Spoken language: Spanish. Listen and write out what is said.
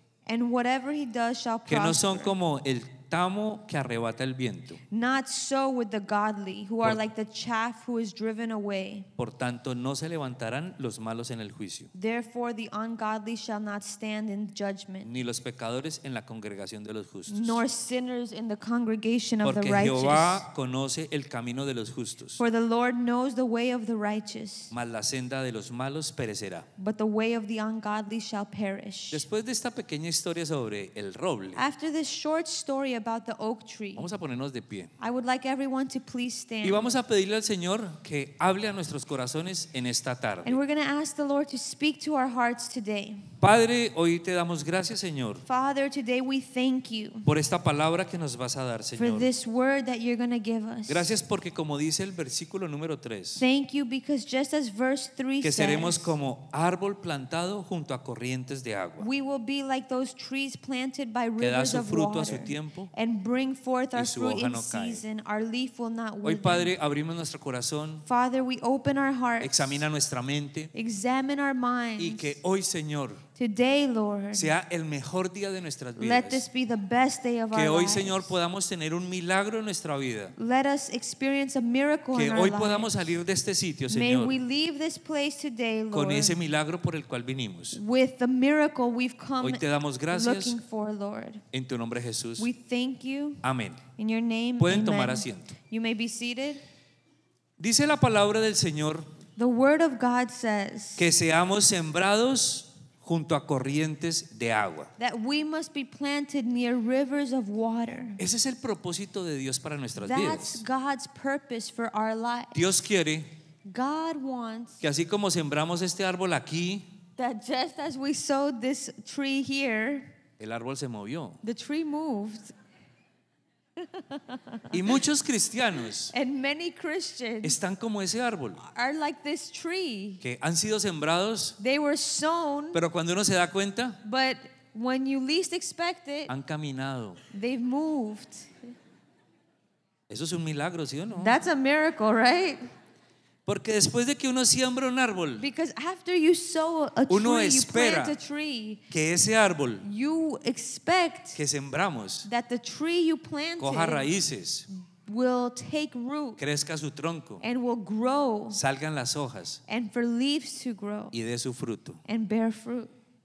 And whatever he does shall que prosper. no son como el tamo que arrebata el viento. Not so with the godly, who are Por- like the chaff who is driven away. Por tanto, no se levantarán los malos en el juicio, Therefore, the ungodly shall not stand in judgment, ni los pecadores en la congregación de los justos. nor sinners in the congregation of the Porque righteous. Jehová conoce el camino de los justos, For the Lord knows the way of the righteous, mas la senda de los malos perecerá. but the way of the ungodly shall perish. Después de esta pequeña historia sobre el roble, After this short story about the oak tree, vamos a ponernos de pie. I would like everyone to please stand. Y vamos a pedirle al Señor que hable a nuestros corazones en esta and tarde. we're going to ask the Lord to speak to our hearts today. Padre, hoy te damos gracias, Señor, Father, today we thank you por esta palabra que nos vas a dar, for Señor. this word that you're going to give us. Gracias porque como dice el versículo número 3, Thank you because just as verse 3 que seremos says, como árbol plantado junto a corrientes de agua, we will be like those trees planted by que da rivers su of fruto a su water tiempo. and bring forth y our su fruit hoja in no cae. season. Our leaf will not Hoy, wither. Padre, abrimos nuestro corazón, Father, we open our hearts, examina nuestra mente examine our minds. y que hoy, Señor, today, Lord, sea el mejor día de nuestras let this vidas. be the best day of Que our hoy, lives. Señor, podamos tener un milagro en nuestra vida. Let us experience a miracle Que in our hoy lives. podamos salir de este sitio, May Señor, we leave this place today, Lord, con ese milagro por el cual vinimos. with the miracle we've come Hoy te damos gracias looking for, Lord. en tu nombre, Jesús. We thank you Amén. in your name. Pueden tomar amen. asiento. You may be seated. Dice la palabra del Señor The word of God says que seamos sembrados junto a corrientes de agua. that we must be planted near rivers of water. Ese es el propósito de Dios para nuestras That's vidas. God's purpose for our life. Dios quiere God wants que así como sembramos este árbol aquí, that just as we sowed this tree here, el árbol se movió. the tree moved. Y muchos cristianos And many Christians están como ese árbol, are like this tree. que han sido sembrados, They were sown, pero cuando uno se da cuenta, but when you least expect it, han caminado. they've moved. Eso es un milagro, ¿sí o no? That's a miracle, right? Porque después de que uno siembra un árbol, Because after you sow a tree, Uno you espera. plant a tree, que ese árbol you expect que sembramos that the tree you planted coja raíces, will take root crezca su tronco, and will grow salgan las hojas and for leaves to grow y dé su fruto. and bear fruit.